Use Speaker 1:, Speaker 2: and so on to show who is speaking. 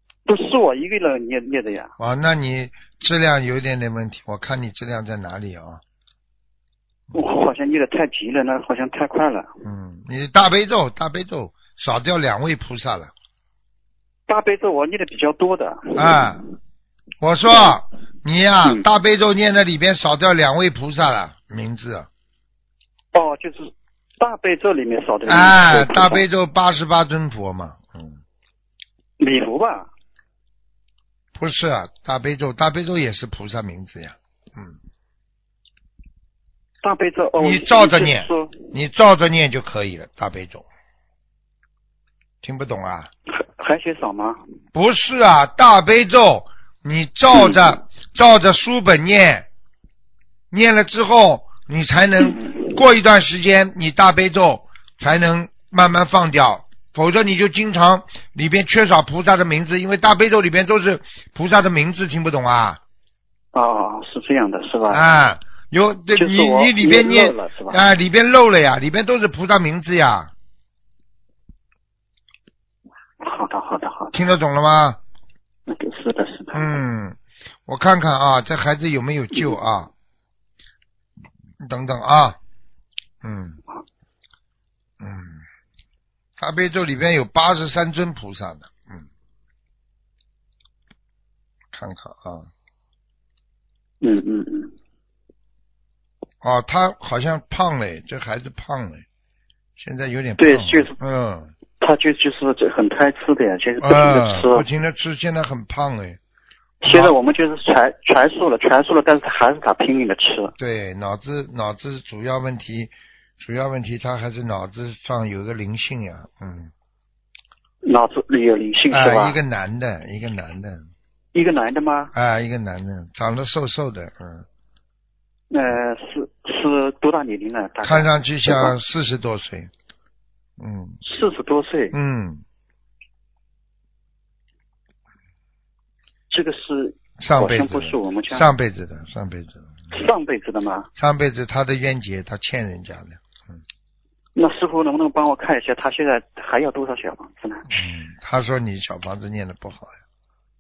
Speaker 1: 不是我一个人念念的呀。
Speaker 2: 啊，那你质量有一点点问题，我看你质量在哪里啊？
Speaker 1: 我好像念的太急了，那好像太快了。
Speaker 2: 嗯，你大悲咒，大悲咒少掉两位菩萨了。
Speaker 1: 大悲咒我念的比较多的，
Speaker 2: 啊，我说你呀、
Speaker 1: 嗯
Speaker 2: 大悲咒念的里边少掉两位菩萨了名字，啊
Speaker 1: 哦，就是大悲咒里面少的。
Speaker 2: 哎，大悲咒八十八尊佛嘛，嗯，
Speaker 1: 礼佛吧？
Speaker 2: 不是啊大悲咒，大悲咒也是菩萨名字呀，嗯，
Speaker 1: 大悲咒哦，
Speaker 2: 你照着念
Speaker 1: 就是说
Speaker 2: 你照着念就可以了，大悲咒，听不懂啊？
Speaker 1: 还还嫌少吗？
Speaker 2: 不是啊，大悲咒你照着照着书本念，念了之后，你才能过一段时间，你大悲咒才能慢慢放掉，否则你就经常里边缺少菩萨的名字，因为大悲咒里边都是菩萨的名字，听不懂啊？
Speaker 1: 哦，是这样的，是吧？
Speaker 2: 啊，有对
Speaker 1: 就是
Speaker 2: 你
Speaker 1: 我
Speaker 2: 你里边念
Speaker 1: 漏了是吧
Speaker 2: 啊，里边漏了呀，里边都是菩萨名字呀，
Speaker 1: 好的，好的，好的，
Speaker 2: 听得懂了吗？
Speaker 1: 那就是的，是的。，
Speaker 2: 嗯，我看看啊，这孩子有没有救啊？等等啊，嗯，嗯，大悲咒里边有八十三尊菩萨呢，嗯，看看啊，
Speaker 1: 嗯嗯嗯，
Speaker 2: 哦，他好像胖嘞，这孩子胖嘞，现在有点胖
Speaker 1: 对就是
Speaker 2: 嗯
Speaker 1: 他就就是这很贪吃的呀，就是不停的
Speaker 2: 啊，
Speaker 1: 吃。
Speaker 2: 不停的吃，现在很胖哎，
Speaker 1: 现在我们就是全全素了，全素了，但是还是他拼命的吃。
Speaker 2: 对，脑子脑子主要问题，主要问题他还是脑子上有一个灵性呀、嗯，
Speaker 1: 脑子里有灵性
Speaker 2: 啊、
Speaker 1: 是吧？
Speaker 2: 一个男的，一个男的，
Speaker 1: 一个男的吗？
Speaker 2: 啊、一个男的，长得瘦瘦的，嗯，
Speaker 1: 呃，是是多大年龄了？大概
Speaker 2: 看上去像四十多岁，嗯
Speaker 1: 四十多岁。
Speaker 2: 嗯，
Speaker 1: 这个是
Speaker 2: 上辈
Speaker 1: 好像
Speaker 2: 子
Speaker 1: 不是
Speaker 2: 的
Speaker 1: 我们家
Speaker 2: 上辈子的，上辈子的，
Speaker 1: 上辈子的吗？
Speaker 2: 上辈子他的冤结，他欠人家的，
Speaker 1: 那师傅能不能帮我看一下，他现在还要多少小房子呢？
Speaker 2: 嗯，他说你小房子念的不好呀，